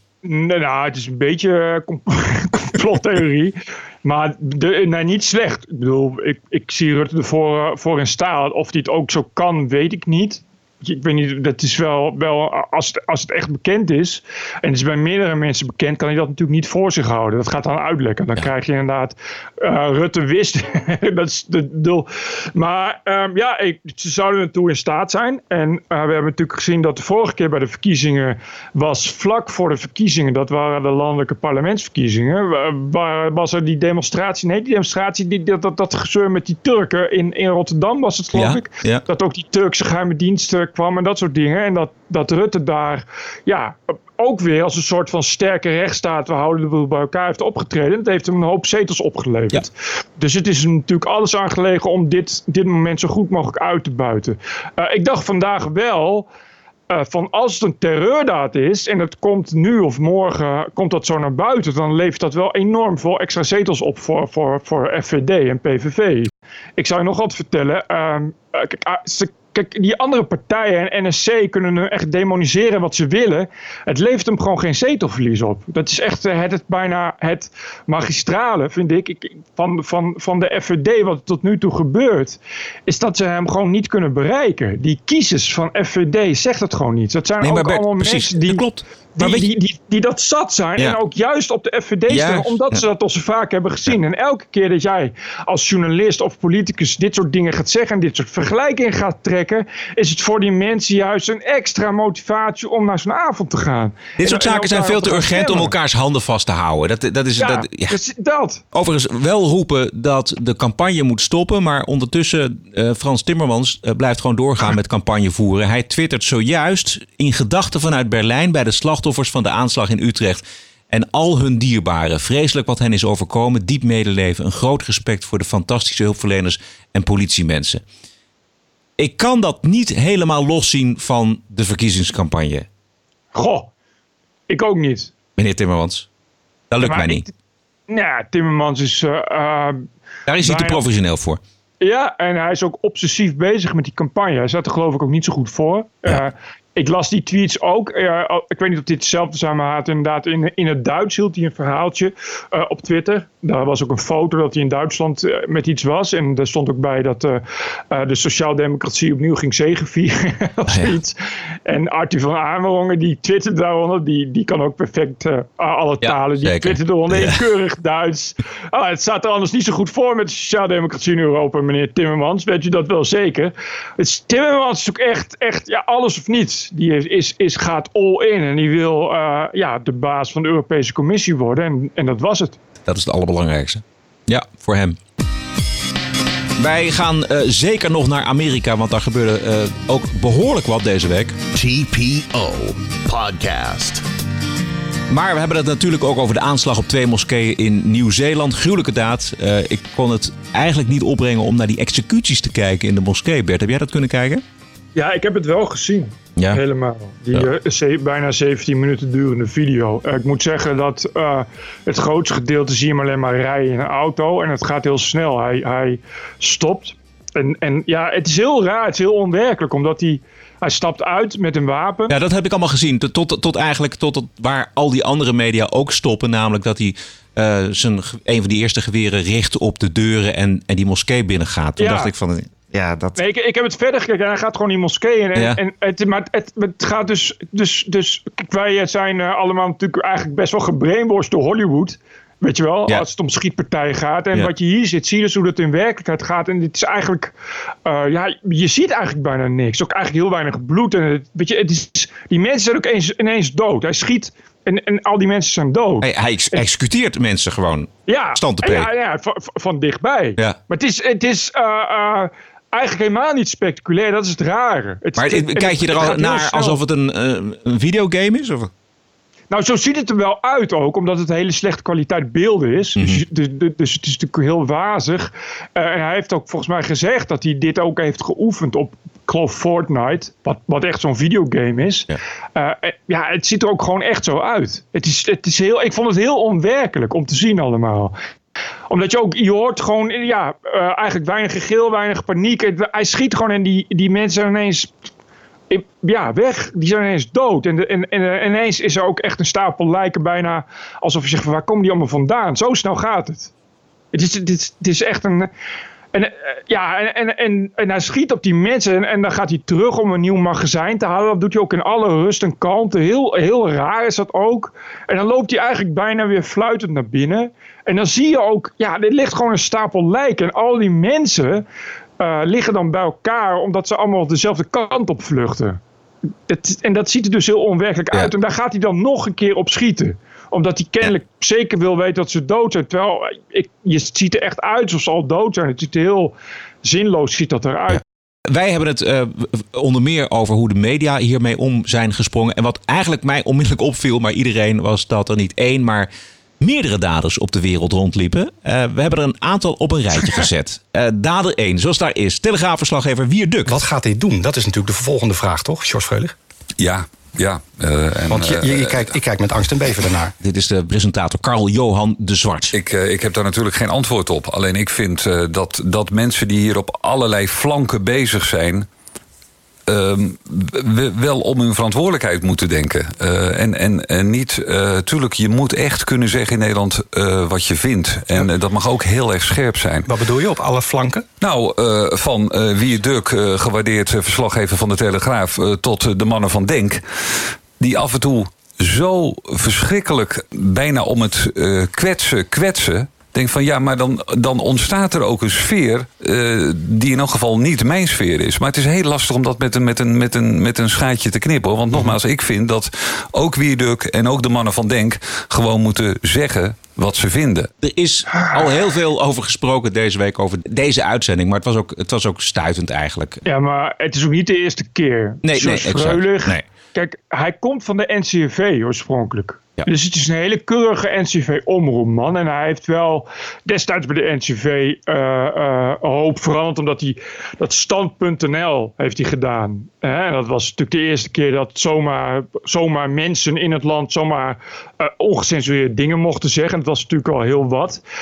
Nou, het is een beetje complottheorie. maar de, nee, niet slecht. Ik bedoel, ik, ik zie Rutte ervoor voor in staat. Of hij het ook zo kan, weet ik niet ik weet niet, dat is wel, wel als, het, als het echt bekend is, en het is bij meerdere mensen bekend, kan hij dat natuurlijk niet voor zich houden. Dat gaat dan uitlekken. Dan krijg je inderdaad, uh, Rutte wist, dat is de doel. Maar um, ja, ik, ze zouden ertoe in staat zijn. En uh, we hebben natuurlijk gezien dat de vorige keer bij de verkiezingen was vlak voor de verkiezingen, dat waren de landelijke parlementsverkiezingen, waar was er die demonstratie, nee, die demonstratie, die, dat, dat, dat gezeur met die Turken in, in Rotterdam was het geloof ik. Ja. Dat ook die Turkse geheime diensten kwam en dat soort dingen. En dat, dat Rutte daar ja, ook weer als een soort van sterke rechtsstaat, we houden de boel bij elkaar, heeft opgetreden. Dat heeft hem een hoop zetels opgeleverd. Dus het is natuurlijk alles aangelegen om dit, dit moment zo goed mogelijk uit te buiten. Uh, ik dacht vandaag wel. Uh, van als het een terreurdaad is en het komt nu of morgen komt dat zo naar buiten, dan levert dat wel enorm veel extra zetels op voor, voor, voor FVD en PVV. Ik zou je nog wat vertellen. Uh, kijk, ah, ze Kijk, die andere partijen en NSC kunnen nu echt demoniseren wat ze willen. Het levert hem gewoon geen zetelverlies op. Dat is echt eh, het, het bijna het magistrale, vind ik, van, van, van de FVD, wat tot nu toe gebeurt. Is dat ze hem gewoon niet kunnen bereiken. Die kiezers van FVD zegt het gewoon niet. Dat zijn ook allemaal mensen die. klopt die, die, die, die, dat zat zijn. En ook juist op de FVD stemmen. Omdat ze dat al zo vaak hebben gezien. En elke keer dat jij als journalist of politicus dit soort dingen gaat zeggen. En dit soort vergelijkingen gaat trekken is het voor die mensen juist een extra motivatie om naar zo'n avond te gaan. Dit soort En- en zaken zijn veel te urgent om elkaars handen vast te houden. Dat, dat is, Ja, dat, ja. dus dat. Overigens wel roepen dat de campagne moet stoppen. Maar ondertussen, eh, Frans Timmermans eh, blijft gewoon doorgaan met campagne voeren. Hij twittert zojuist in gedachten vanuit Berlijn bij de slachtoffers van de aanslag in Utrecht. En al hun dierbaren. Vreselijk wat hen is overkomen. Diep medeleven. Een groot respect voor de fantastische hulpverleners en politiemensen. Ik kan dat niet helemaal loszien van de verkiezingscampagne. Goh, ik ook niet. Meneer Timmermans. Dat lukt mij niet. Nou, Timmermans is... eh, eh, Daar is hij te professioneel voor. Ja, en hij is ook obsessief bezig met die campagne. Hij zat er geloof ik ook niet zo goed voor. Ja. Eh, ik las die tweets ook. Oh, ik weet niet of dit hetzelfde zijn, maar hij had inderdaad in, in het Duits hield hij een verhaaltje eh, op Twitter. Daar was ook een foto dat hij in Duitsland eh, met iets was. En daar stond ook bij dat eh, de sociaaldemocratie opnieuw ging zegevieren. of Ja. iets. En Arthur van Amerongen, die twittert daaronder. Die, die kan ook perfect alle Ja, talen. Die eronder in Ja. keurig Duits. Ah, het staat er anders niet zo goed voor met de sociaaldemocratie in Europa, meneer Timmermans. Weet je dat wel zeker? Het Timmermans is ook echt, echt ja, alles of niets. Die is, is, is, gaat all in en die wil eh, ja, de baas van de Europese Commissie worden. En, en dat was het. Dat is het allerbelangrijkste. Ja, voor hem. Wij gaan eh, zeker nog naar Amerika, want daar gebeurde eh, ook behoorlijk wat deze week. TPO Podcast. Maar we hebben het natuurlijk ook over de aanslag op twee moskeeën in Nieuw-Zeeland. Gruwelijke daad. Eh, ik kon het eigenlijk niet opbrengen om naar die executies te kijken in de moskee. Bert, heb jij dat kunnen kijken? Ja, ik heb het wel gezien. Ja. Helemaal. Die Ja. eh, bijna 17 minuten durende video. Eh, ik moet zeggen dat eh, het grootste gedeelte zie je hem alleen maar rijden in een auto. En het gaat heel snel. Hij, hij stopt. En, en ja, het is heel raar. Het is heel onwerkelijk. Omdat hij, hij stapt uit met een wapen. Ja, dat heb ik allemaal gezien. Tot, tot, tot eigenlijk tot waar al die andere media ook stoppen. Namelijk dat hij eh, zijn, een van die eerste geweren richt op de deuren en, en die moskee binnengaat. Toen Ja. dacht ik van, ja, dat... Nee, ik, ik heb het verder gekeken en hij gaat gewoon in moskeeën. En, Ja. en het, maar het, het gaat dus. dus, dus wij zijn eh, allemaal natuurlijk eigenlijk best wel gebrainwashed door Hollywood. Weet je wel, Ja. als het om schietpartijen gaat. En Ja. wat je hier ziet, zie je dus hoe dat in werkelijkheid gaat. En dit is eigenlijk, eh, ja, je ziet eigenlijk bijna niks. Ook eigenlijk heel weinig bloed. En het, weet je, het is, die mensen zijn ook eens, ineens dood. Hij schiet en, en al die mensen zijn dood. Hij, hij ex- executeert mensen gewoon. Ja, Stand te ja, ja, van, van dichtbij. Ja. Maar het is, het is eh, eigenlijk helemaal niet spectaculair. Dat is het rare. Het, Maar het- het- het- kijk je er al naar alsof het een, eh, een videogame is? Of? Nou, zo ziet het er wel uit ook, omdat het een hele slechte kwaliteit beelden is. Mhm. dus, je- dus, dus, dus het is natuurlijk heel wazig. Eh, en hij heeft ook volgens mij gezegd dat hij dit ook heeft geoefend op, geloof, Fortnite. Wat, wat echt zo'n videogame is. Ja. Ja. ja, het ziet er ook gewoon echt zo uit. Het is, het is heel, ik vond het heel onwerkelijk om te zien allemaal omdat je ook, je hoort gewoon, ja, eh, eigenlijk weinig gegil, weinig paniek. Hij schiet gewoon en die, die mensen ineens, ja, weg. Die zijn ineens dood. En, de, en, en eh, ineens is er ook echt een stapel lijken bijna alsof je zegt, waar komen die allemaal vandaan? Zo snel gaat het. Het is, het is, het is echt een... En, eh, ja, en, en, en, en hij schiet op die mensen en, en dan gaat hij terug om een nieuw magazijn te halen. Dat doet hij ook in alle rust en kalmte. Heel, heel raar is dat ook. En dan loopt hij eigenlijk bijna weer fluitend naar binnen. En dan zie je ook, ja, er ligt gewoon een stapel lijken. En al die mensen eh, liggen dan bij elkaar omdat ze allemaal dezelfde kant op vluchten. Dat, en dat ziet er dus heel onwerkelijk Ja. uit. En daar gaat hij dan nog een keer op schieten. Omdat hij kennelijk zeker wil weten dat ze dood zijn. Terwijl ik, je ziet er echt uit alsof ze al dood zijn. Het ziet er heel zinloos ziet dat eruit. Wij hebben het eh, onder meer over hoe de media hiermee om zijn gesprongen. En wat eigenlijk mij onmiddellijk opviel, maar iedereen was dat er niet één, maar meerdere daders op de wereld rondliepen. Eh, we hebben er een aantal op een rijtje gezet. Eh, dader 1, zoals daar is. Telegraafverslaggever Wierduk. Wat gaat hij doen? Dat is natuurlijk de volgende vraag, toch, George Freulich? Ja, ja. eh, en, Want je, je, je kijkt, ik kijk met angst en beven ernaar. Dit is de presentator Carl-Johan de Zwart. Ik, eh, ik heb daar natuurlijk geen antwoord op. Alleen ik vind eh, dat, dat mensen die hier op allerlei flanken bezig zijn. Ehm, we- wel om hun verantwoordelijkheid moeten denken. Eh, en, en, en niet, eh tuurlijk, je moet echt kunnen zeggen in Nederland eh, wat je vindt. En dat mag ook heel erg scherp zijn. Wat bedoel je op alle flanken? Nou, van Wie Duk, gewaardeerd verslaggever van de Telegraaf, tot de mannen van Denk. Die af en toe zo verschrikkelijk bijna om het kwetsen, kwetsen. Denk van ja, maar dan, dan ontstaat er ook een sfeer eh, die in elk geval niet mijn sfeer is. Maar het is heel lastig om dat met een, met een, met een, met een schaatje te knippen. Want nogmaals, ik vind dat ook Wierduk en ook de mannen van Denk gewoon moeten zeggen wat ze vinden. Er is al heel veel over gesproken deze week over deze uitzending. Maar het was ook, het was ook stuitend eigenlijk. Ja, maar het is ook niet de eerste keer. Nee, George nee, exact. Nee. Kijk, hij komt van de NCRV oorspronkelijk. Dus het is een hele keurige NCV-omroepman. En hij heeft wel destijds bij de NCV eh, eh, een hoop veranderd. Omdat hij dat stand.nl heeft hij gedaan. Hè, En dat was natuurlijk de eerste keer dat zomaar, zomaar mensen in het land zomaar ongecensureerde dingen mochten zeggen. Dat was natuurlijk al heel wat.